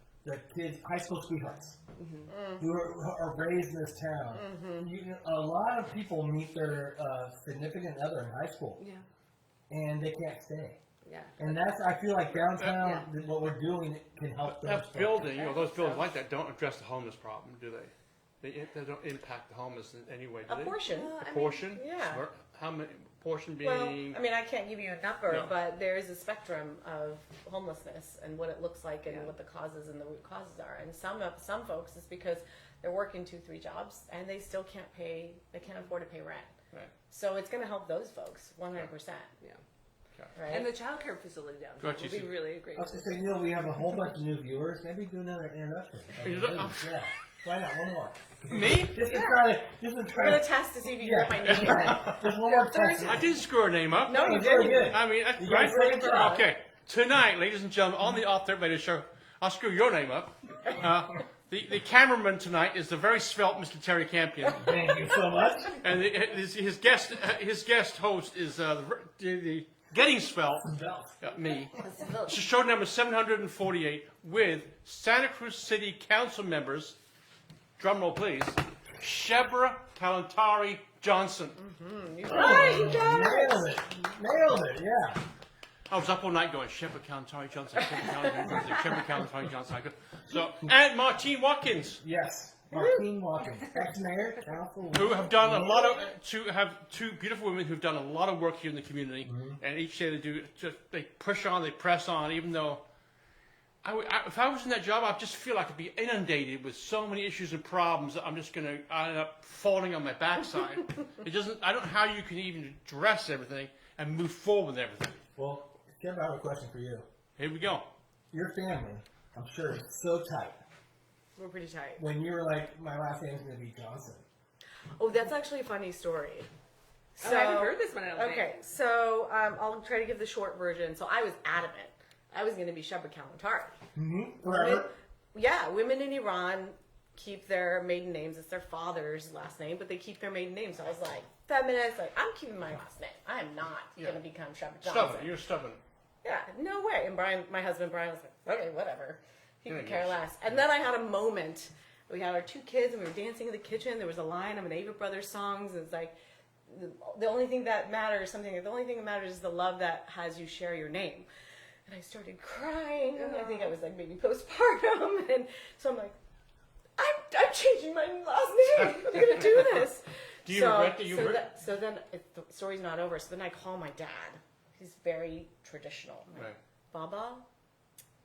the kids, high school sweethearts, Mm-hmm. who, are, who are raised in this town. You, a lot of people meet their uh, significant other in high school, yeah and they can't stay. yeah And that's I feel like downtown, th- what we're doing can help those That folks. building, you know, those buildings like that don't address the homeless problem, do they? They, they don't impact the homeless in any way, do A they? portion. Well, I mean, Portion? yeah. Where- How many, portion being? Well, I mean, I can't give you a number, No. but there is a spectrum of homelessness and what it looks like and Yeah. what the causes and the root causes are. And some of some folks is because they're working two, three jobs and they still can't pay, they can't afford to pay rent. Right. So it's going to help those folks 100%, yeah right? and the childcare facility downtown Gotcha, would be so- really a great I was gonna say, you know, we have a whole bunch of new viewers. Maybe do another introduction. You don't- Yeah, why not? One more. Me? This is try to. This is I'm try going to. to test to see if you Yeah. can get my name right. Just one more test. I didn't screw her name up. No, you It's very didn't. good. I mean, that's You right. guys ready for it? Okay, tonight, ladies and gentlemen, on the Off Third Radio Show, I'll screw your name up. Uh, the, the cameraman tonight is the very svelte Mr. Terry Campion, Thank you so much. and the, his, his guest uh, his guest host is uh, the, ver- the, the getting svelte uh, me. It's show number 748 with Santa Cruz City Council members, drumroll please, Shebra Kalantari Johnson. Right, you guys. Nailed it. Nailed it. Yeah. I was up all night going, Shepard Kalantari Johnson, Shepard Kalantari Johnson, Shepard Kalantari Johnson. I go- So, and Martine Watkins, Yes. Martine Watkins, ex-mayor, council. who have done a lot of, to have two beautiful women who've done a lot of work here in the community. And each day they do, just, they push on, they press on, even though I would- I- if I was in that job, I just feel like I'd be inundated with so many issues and problems that I'm just going to end up falling on my backside. it doesn't, I don't know how you can even address everything and move forward with everything. Well, Kim, I have a question for you. Here we go. Your family, I'm sure, is so tight. We're pretty tight. When you were like, my last name's gonna be Johnson. Oh, that's actually a funny story. oh, i haven't heard this one i don't Okay, so um, I'll try to give the short version. So I was adamant. I was going to be Shepard Kalantari. Mm-hmm. Forever. Yeah, women in Iran keep their maiden names. It's their father's last name, but they keep their maiden name. So I was like, feminist, like, I'm keeping my last name. I am not going to become Shepard Johnson. Stubborn, you're stubborn. Yeah, no way. And Brian, my husband Brian, was like, okay, whatever. He Yeah, could care yes. less. And then I had a moment. We had our two kids, and we were dancing in the kitchen. There was a line of an Ava Brothers songs. and It's like the, the only thing that matters, something. The only thing that matters is the love that has you share your name. And I started crying. and I think I was like maybe postpartum, and so I'm like, I'm, I'm changing my last name. I'm gonna do this. Do you so, regret that you so, were- that- so then it, the story's not over. So then I call my dad. He's very traditional. I'm like, Right. Baba,